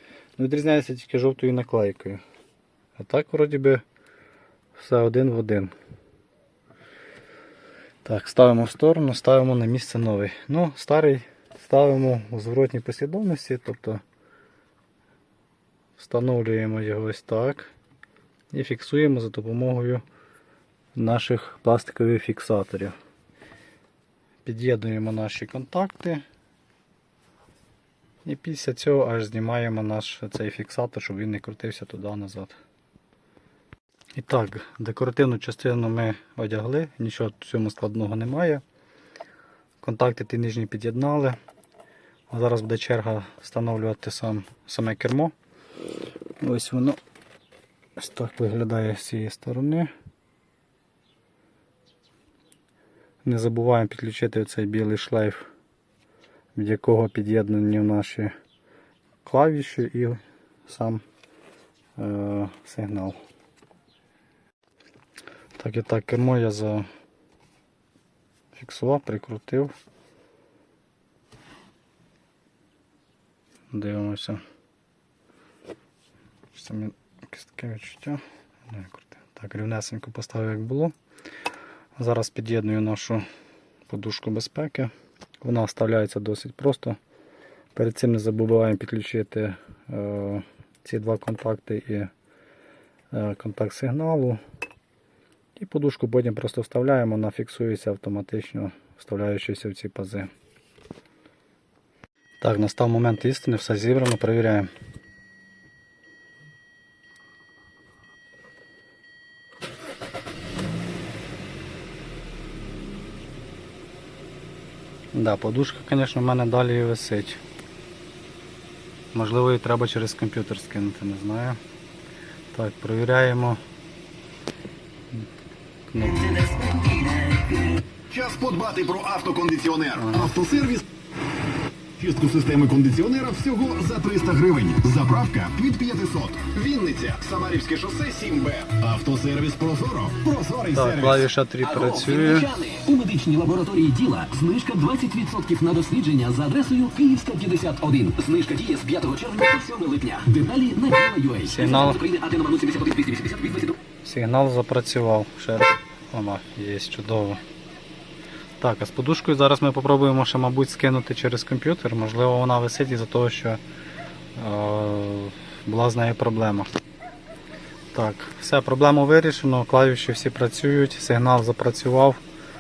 Ну, відрізняється тільки жовтою наклейкою. А так, вроді би, все один в один. Так, ставимо в сторону, ставимо на місце новий. Ну, старий ставимо у зворотній послідовності, тобто встановлюємо його ось так і фіксуємо за допомогою наших пластикових фіксаторів. Під'єднуємо наші контакти. І після цього аж знімаємо наш цей фіксатор, щоб він не крутився туди-назад. І так, декоративну частину ми одягли, нічого в цьому складного немає. Контакти ті нижні під'єднали. Зараз буде черга встановлювати сам, саме кермо. Ось воно ось так виглядає з цієї сторони. Не забуваємо підключити цей білий шлейф, від якого під'єднані наші клавіші і сам е, сигнал. Так і так кермо я зафіксував, прикрутив. Дивимося. Самі якесь таке відчуття. Не крути. Так, рівнесенько поставив, як було. Зараз під'єдную нашу подушку безпеки. Вона вставляється досить просто. Перед цим не забуваємо підключити е, ці два контакти і е, контакт сигналу. І подушку потім просто вставляємо, вона фіксується автоматично, вставляючись в ці пази. Так, настав момент істини, все зібрано, перевіряємо. Да, подушка, звісно, в мене далі висить. Можливо, її треба через комп'ютер скинути, не знаю. Так, перевіряємо. Кнопку. Час подбати про автокондиціонер. Автосервіс. Чистку системи кондиціонера всього за 300 гривень. Заправка від 500. Вінниця. Самарівське шосе 7Б. Автосервіс Прозоро. Прозорий Так, сервіс. клавіша 3 працює. У медичній лабораторії діла знижка 20% на дослідження за адресою Київська 51. Знижка діє з 5 червня по 7 липня. Деталі на Діла.ua. Сигнал. України АТ номер 071 280 від 22. Сигнал запрацював. Ще раз. Ома, є чудово. Так, а з подушкою зараз ми спробуємо ще, мабуть, скинути через комп'ютер. Можливо, вона висить із-за того, що е, була з нею проблема. Так, все, проблему вирішено, клавіші всі працюють, сигнал запрацював.